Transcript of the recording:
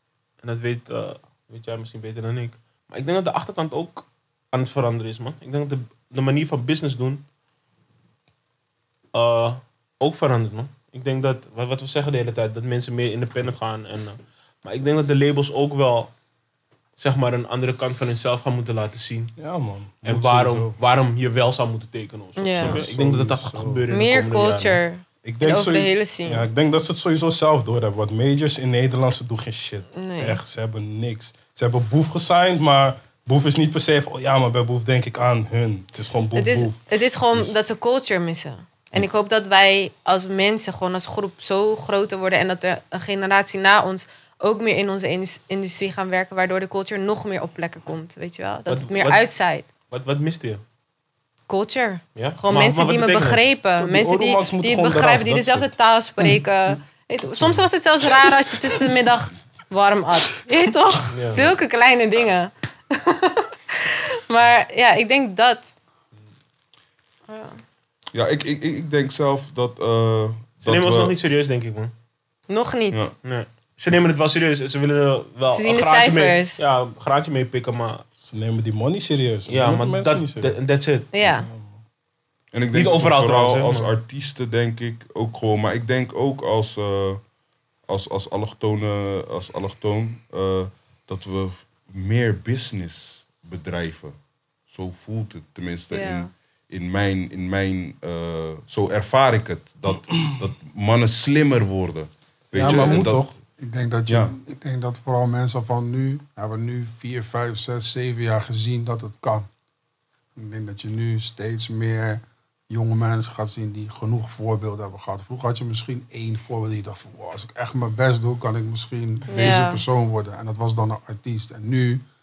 En dat weet, eh, weet jij misschien beter dan ik. Maar ik denk dat de achterkant ook aan het veranderen is, man. Ik denk dat de, de manier van business doen... eh, ook verandert, man. Ik denk dat, wat, wat we zeggen de hele tijd, dat mensen meer independent gaan. En, eh, maar ik denk dat de labels ook wel, zeg maar, een andere kant van hunzelf gaan moeten laten zien. Ja, man. En waarom, sowieso. waarom je wel zou moeten tekenen. Of zo, Ja. Ik denk dat dat gaat gebeuren. in de Meer jaren. culture. Ik En denk over de hele scene. Ja, ik denk dat ze het sowieso zelf doorhebben. Want majors in Nederland, ze doen geen shit. Nee. Echt, ze hebben niks. Ze hebben Boef gesigned, maar Boef is niet per se van... Oh ja, maar bij Boef denk ik aan hun. Het is gewoon Boef, Het is, Boef. het is gewoon dat ze culture missen. En ik hoop dat wij als mensen, gewoon als groep, zo groter worden. En dat er een generatie na ons ook meer in onze indus- industrie gaan werken. Waardoor de culture nog meer op plekken komt. Weet je wel? Dat Wat- het meer wat- uitzaait. Wat, wat miste je? Culture. Ja? Gewoon Maar- mensen maar die me begrepen. Die mensen die, die het begrijpen, die eraf, dezelfde taal spreken. Soms was het zelfs raar als je tussen de middag warm at. Je toch? Ja. Zulke kleine dingen. maar ja, ik denk dat. Ja, ik, ik, ik ik denk zelf dat... eh, Ze dat nemen ons we- nog niet serieus, denk ik, man. Nog niet. Ja. Nee. Ze nemen het wel serieus. Ze willen er wel Ze zien een de graadje mee- cijfers. ja, een graadje mee pikken, maar... Ze nemen die money serieus. Ze Ja, nemen maar mensen dat, niet serieus. that- that's it. Ja. En ik denk Niet dat we overal vooral trouwens, hè, als maar- artiesten denk ik ook gewoon, maar ik denk ook als, eh, als, als allochtone, als allochtoon, eh, dat we meer business bedrijven. Zo voelt het tenminste Ja. in, in mijn, in mijn eh, zo ervaar ik het. Dat, dat mannen slimmer worden. Weet Ja, je? maar En moet dat, toch? Ik denk dat je, Ja. ik denk dat vooral mensen van nu hebben nu vier, vijf, zes, zeven jaar gezien dat het kan. Ik denk dat je nu steeds meer jonge mensen gaat zien die genoeg voorbeelden hebben gehad. Vroeger had je misschien één voorbeeld die je dacht van, wow, als ik echt mijn best doe, kan ik misschien Ja. deze persoon worden. En dat was dan een artiest. En nu